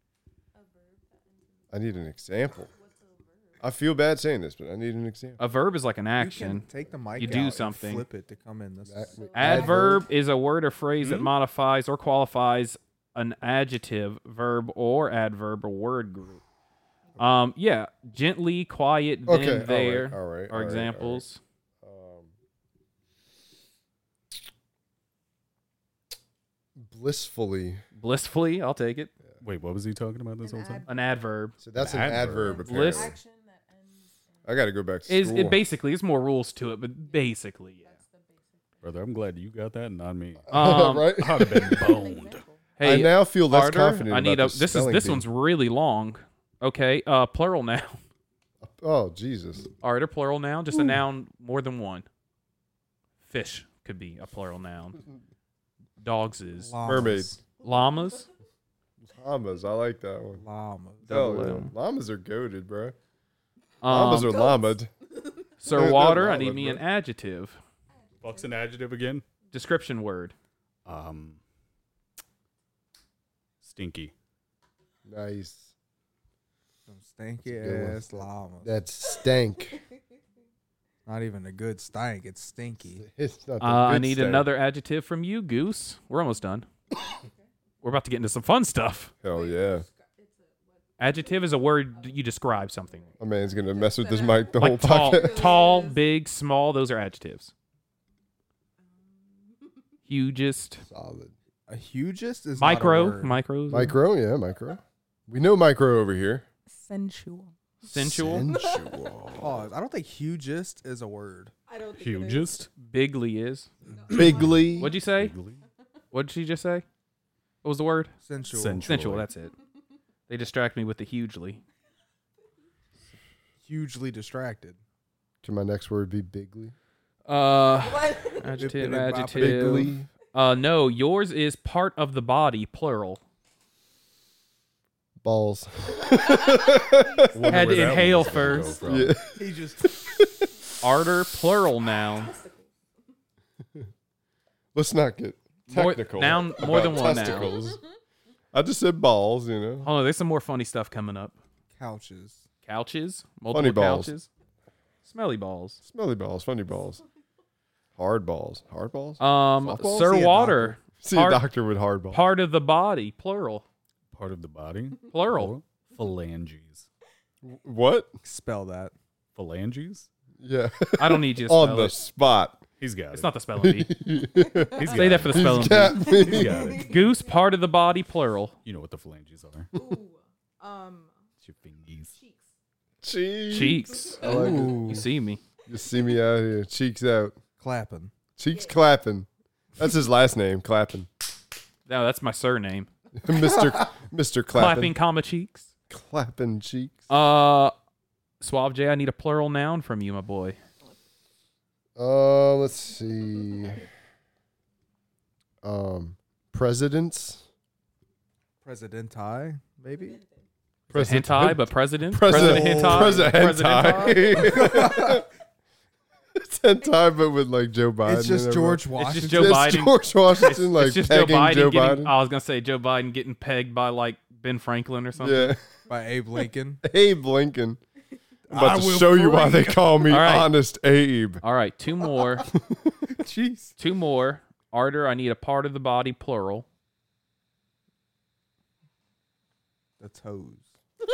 a verb. I need an example. I feel bad saying this, but I need an example. it. A verb is like an You can action. Take the mic. You do out and something. flip it to come in. This That- Adverb is a word or phrase Hmm? that modifies or qualifies an adjective, verb, or adverb or word group. Um, yeah, gently, quiet, then, Okay, all right, there all right, all are right, Um, examples. Blissfully. Blissfully, I'll take it. Wait, what was he talking about this An whole time? ad- An adverb So that's an, An adverb. adverb. apparently. Bliss- Action that ends in I got to go back to school. is it basically. There's more rules to it, but basically, yeah. that's the basic. Brother, I'm glad you got that and not me. Um, right? I'd have been boned. I Hey, now feel less Carter, confident. I need about a. the This is spelling this bee. one's really long. Okay, uh, plural noun. Oh Jesus! Art a plural noun, Hmm. just a noun more than one. Fish could be a plural noun. Dogs is Mermaids. llamas. Llamas. I like that one. Llamas. Hell Double yeah. M. Llamas are goaded, bro. Llamas Um, are llamaed. they're- Sir they're Water, I need llamas, me an bro. adjective, What's an adjective again? description word. Um, stinky. Nice. Some stinky a good one. ass llamas. That stank. Not even a good stank. It's stinky. It's not Uh, the I good need stank. another adjective from you, Goose. We're almost done. We're about to get into some fun stuff. Hell yeah! Adjective is a word you describe something. My man's gonna mess with this mic the whole Like tall, podcast. tall, big, small. Those are adjectives. Hugest, Solid. A hugest is not a micro, word. micros, Micro, yeah, micro. We know micro over here. Sensual. sensual. Sensual. Pause. I don't think hugest is a word. I don't think it is. Hugest. Bigly is. Bigly. What'd you say? What did she just say? What was the word? Sensual. Sensual. Sensual. That's it. They distract me with the hugely. Hugely distracted. Can my next word be bigly? Uh, adjective. Bip-bidi-bop-bidi. Adjective. Uh, no, yours is part of the body, plural. Balls. Wonder Had to where that inhale one's gonna go first. from. He just Ardor, plural noun. Let's not get More- technical. noun- more about than one noun. testicles. I just said balls, you know. Hold on, there's some more funny stuff coming up. couches. Couches, multiple balls. couches, smelly balls. Smelly balls, funny balls, hard balls, hard balls. Um, Softball? Sir See a Water, See part, a doctor with hard balls. part of the body, plural, Part of the body. plural. Phalanges. what? Spell that. Phalanges. Yeah. I don't need you to On spell the it. spot. He's got It's it. not the spelling bee. He's got Say that for the spelling bee. Got me. He's got it. Goose, part of the body, plural. You know what the phalanges are? Ooh, um, It's your fingies. cheeks. Cheeks. Cheeks. I like it. You see me. You see me out here, cheeks out, Clapping. cheeks clapping. That's his last name, clapping. No, that's my surname. Mister Mister Clapping, clapping, comma, cheeks. clapping cheeks. Uh, Suave J, I need a plural noun from you, my boy. Uh, let's see. um, presidents. President I maybe. President hentai, but president. President hentai. President hentai. hentai. it's hentai, but with like Joe Biden. It's just and George It's Washington. just Joe everyone. It's Biden. George It's, Washington, like it's just Joe pegging Biden. Joe getting, Biden. I was gonna say Joe Biden getting pegged by like Ben Franklin or something. Yeah. by Abe Lincoln. Abe Lincoln. I'm about I to will show you why they call me All right. Honest Abe. All right, two more. Jeez. two more. Ardor, I need a part of the body, plural. The toes.